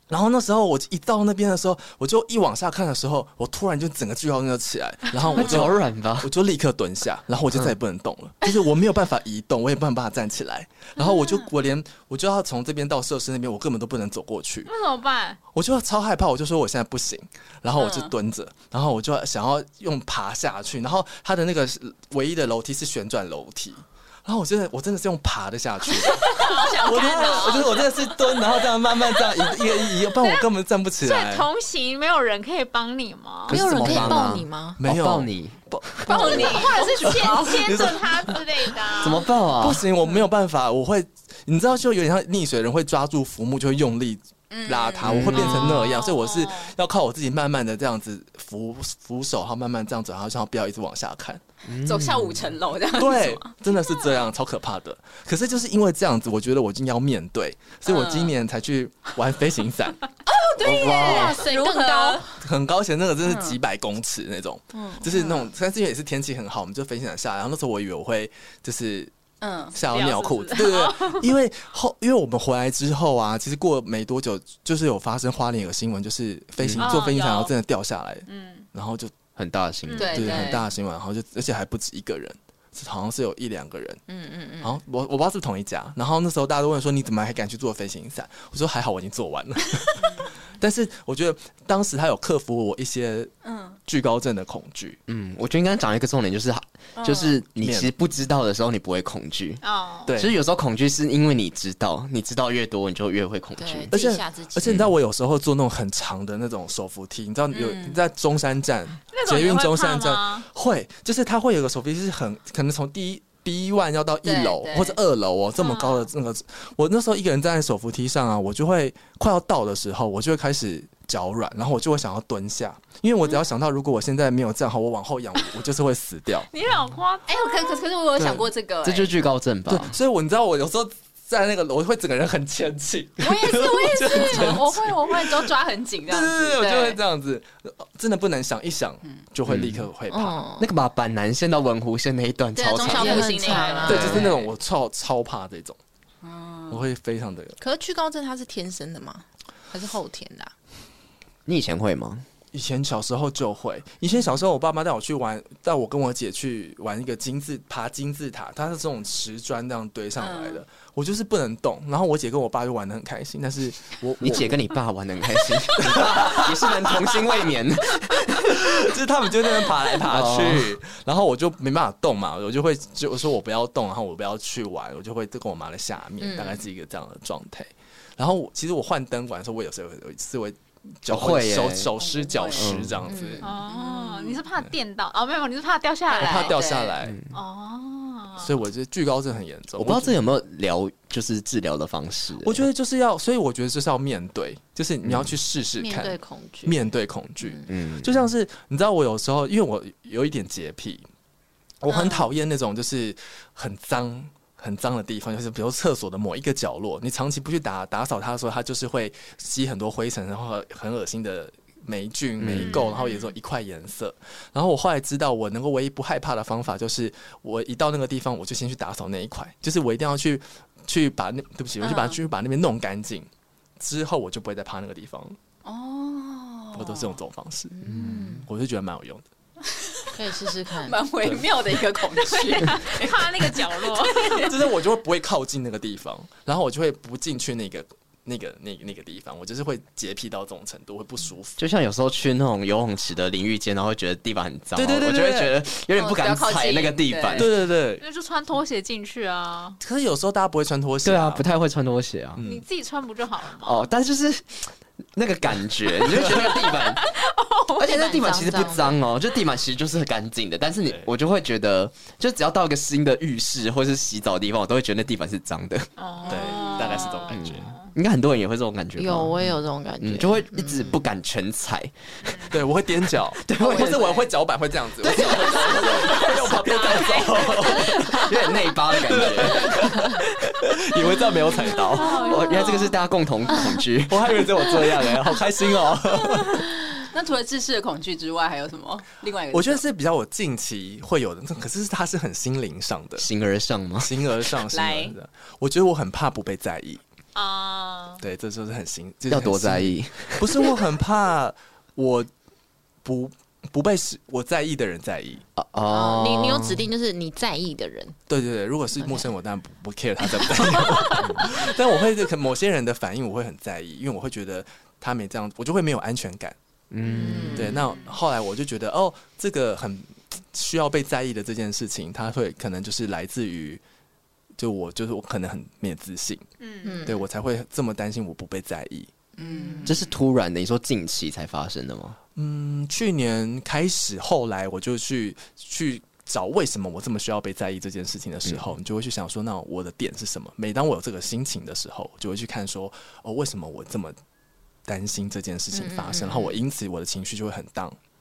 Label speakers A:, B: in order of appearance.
A: 然后那时候我一到那边的时候，我就一往下看的时候，我突然就整个巨高症就起来，然后我
B: 那
A: 就
B: 脚软吧
A: 我？就立刻蹲下，然后我就再也不能动了，就是我没有办法移动，我也没有办法站起来，然后我
C: 嗯
A: 就我连我就要从这边到设施那边，我根本都不能走过去，
C: 那怎么办？
A: 我就超害怕，我就说我现在不行，然后我
C: 嗯
A: 就蹲着，然后我就想要用爬下去，然后它的那个唯一的楼梯是旋转楼梯，然后我真的我真的是用爬的下 去的，我真的
C: 哦
A: 我就是我真的是蹲，然后这样慢慢这样一一个一个，不然我根本站不起
C: 所
A: 来
C: 以。同行没有人可以帮你吗？
B: 可
D: 没
B: 是
D: 有
B: 怎
D: 人
B: 么
D: 可以
B: 办啊
D: 抱你吗？
A: 没有
B: 哦抱你
C: 抱你，或者是牵牵着他之类的啊。
B: 怎么抱
A: 不
B: 啊？
A: 行，我没有办法，我会，你知道，就有点像溺水人会抓住浮木，就会用力
B: 嗯
A: 拉它，我会变成那样，
C: 哦
A: 所以我是要靠我自己慢慢的这样子扶扶手，然后慢慢这样走，然后然后不要一直往下 看。
E: 走下五层楼这样。
A: 对，真的是这样，超可怕的。可是就是因为这样子，我觉得我已经要面对，所以我今年才去玩飞 行伞，
B: 哦对耶，
D: 水
E: 如
D: 更
E: 何
D: 高，
A: 很高，而且那个真是几百公尺那种，
B: 嗯
A: 就是那种。但是因为也是天气很好，我们就飞行伞下来。然后那时候我以为我会就是
E: 嗯，
A: 吓到尿裤子，
C: 不
A: 对对对， 因为后因为我们回来之后啊，其实过没多久，就是有发生花莲有个新闻，就是飞行、
C: 嗯
A: 坐飞行伞
C: 哦有
A: 然后真的掉下来，
C: 嗯，
A: 然后就
B: 很大的心理，
E: 对
A: 对很大的新闻，然后就而且还不止一个人，是好像是有一两个人，
D: 嗯嗯嗯，
A: 然后我我不知道是不是同一家，然后那时候大家都问说你怎么还敢去做飞行伞？我说还好我已经做完了，但是我觉得当时他有克服我一些
E: 嗯
A: 惧高症的恐惧，
B: 嗯，我觉得应该讲一个重点，就是就是你其实不知道的时候，你不会恐惧。
C: 哦，
A: 对
B: 其实有时候恐惧是因为你知道，你知道越多，你就越会恐惧
D: 对，。
A: 而
D: 自
A: 且
D: 己吓自己，
A: 而且你知道
C: 嗯
A: 我有时候坐那种很长的那种手扶梯，你知道有、你在中山站
C: 那种
A: 捷
C: 你
A: 运
C: 会
A: 中山
C: 怕
A: 站
C: 吗
A: 会，就是它会有个手扶梯是很可能从第一。B one 要到一
E: 对
A: 楼
E: 对
A: 或者二楼哦，这么高的那个，我那时候一个人站在手扶梯上啊，我就会快要到的时候，我就会开始脚软，然后我就会想要蹲下，因为我只要想到如果我现在没有站好，我往后仰，我我就是会死掉。
C: 你老夸
E: 哎哎，我可可可是我有想过这个，
B: 这就是惧高症吧
C: 嗯
A: 对？，所以我你知道我有时候在那个楼会整个人很前倾，
E: 我也是，我也是，我我会我会都抓很紧这
A: 对
E: 样
A: 对
E: 子，
A: 对，我就会这样子，真的不能想，一想就会立刻会怕。
D: 嗯，
B: 那个吧，板南线到文湖线那一段
E: 对啊
B: 超
E: 中
B: 长
E: 小
B: 的，
D: 也
E: 步
D: 很
E: 行那
D: 长
E: 个
D: 啊
A: 对，就是那种我超超怕这种，我会非常的。
D: 可是惧高症它是天生的吗？还是后天的啊、
B: 你以前会吗？
A: 以前小时候就会，以前小时候我爸妈带我去玩，带我跟我姐去玩一个金字爬金字塔，它是这种石砖这样堆上来的，我就是不能动。然后我姐跟我爸就玩的很开心，但是我
B: 你
A: 我
B: 姐跟你爸玩的很开心， 你爸也是能童心未泯。
A: 就是他们就在那边爬来爬去
B: 哦，
A: 然后我就没办法动嘛，我就会就我说我不要动，然后我不要去玩，我就会跟我妈在下面，大概是一个这样的状态。然后我其实我换灯管的时候，我有时候会是会脚
B: 哦会耶
A: 手手湿脚湿这样子，
D: 嗯
C: 哦，你是怕电到哦？没有，你是怕掉下
A: 我
C: 来。
A: 怕掉下来，
C: 哦，
A: 所以我就惧高症很严
B: 嗯
A: 重。
B: 我不知道这有没有疗，就是治疗的方式、
A: 我觉得就是要，所以我觉得就是要面对，就是你要去试试
D: 面
A: 看，
D: 对恐惧，
A: 面对恐惧。
B: 嗯，
A: 就像是你知道，我有时候因为我有一点洁癖，我很讨厌那种就是很脏。很脏的地方，就是比如厕所的某一个角落，你长期不去打打扫它的时候，它就是会吸很多灰尘，然后很恶心的霉菌、霉垢，然后也有一块颜色。然后我后来知道，我能够唯一不害怕的方法，就是我一到那个地方，我就先去打扫那一块，就是我一定要去去把那对不起，我去把、去把那边弄干净，之后我就不会再怕那个地方了。
E: 哦，
A: 我都是用这种方式，嗯，我就觉得蛮有用的。
D: 可以试试 看。
E: 蛮微妙的一个恐惧，
C: 怕那个角落。
A: 就是我就会不会靠近那个地方，然后我就会不进去那个那个那个那个地方，我就是会洁癖到这种程度，会不舒服。
B: 就像有时候去那种游泳池的淋浴间，然后会觉得地板很脏，
A: 对对对
B: 我就会
A: 对
B: 觉得有点
E: 哦
B: 不敢
E: 不要靠
B: 踩
E: 近
B: 那个地板。
E: 对
A: 对对，
C: 那就穿拖鞋进去啊，
A: 可是有时候大家不会穿拖鞋、
B: 对啊，不太会穿拖鞋啊。
A: 嗯
C: 你自己穿不就好了吗？
B: 哦，但是就是那个感觉， 你就觉得那个地板，
D: 哦
B: 而且那地板其实不脏哦，就地板其实就是很干净的，但是你
A: 对
B: 我就会觉得，就只要到一个新的浴室或是洗澡的地方，我都会觉得那地板是脏的。
C: 哦，
A: 对， 大概是这种感觉。
B: 应该很多人也会这种感觉吧。
D: 嗯有，我也有这种感觉，
B: 嗯，就会一直不敢全 踩。
A: 对，我会踮脚，对，
E: 我也
A: 或者我会脚板会这样子，我脚板会用旁边这样
B: 有点内八的感觉。
A: 走，以为这样没有踩 到，
B: 我哦原来这个是大家共同恐惧。
A: 我还以为只有我这样哎、好开心哦。
E: 那除了自视的恐惧之外，还有什么？另外一个，
A: 我觉得是比较我近期会有的，可是它是很心灵上的，
B: 形而上吗？
A: 形而上，形
E: 来
A: 而上。我觉得我很怕不被在意，
C: 啊，
A: 对，这就是很心，就是
B: 要
A: 很
B: 多
A: 心
B: 在意，
A: 不是我很怕我不不被是我在意的人在意。
D: 哦
B: 哦，
D: 你你有指定就是你在意的人，
A: 对对对，如果是陌生人，我当然不不 care 他在不在意我，但我会可某些人的反应我会很在意，因为我会觉得他没这样，我就会没有安全感。
B: 嗯，
A: 对，那后来我就觉得哦，这个很需要被在意的这件事情，它会可能就是来自于。就我就是我可能很没有自信，
C: 嗯，
D: 嗯，
A: 对我才会这么担心我不被在意。
E: 嗯，
B: 这是突然的，你说近期才发生的吗？
A: 嗯，去年开始，后来我就去去找为什么我这么需要被在意这件事情的时候，你就会去想说，那我的点是什么？每当我有这个心情的时候，我就会去看说，哦，为什么我这么担心这件事情发生？然后我因此我的情绪就会很 down。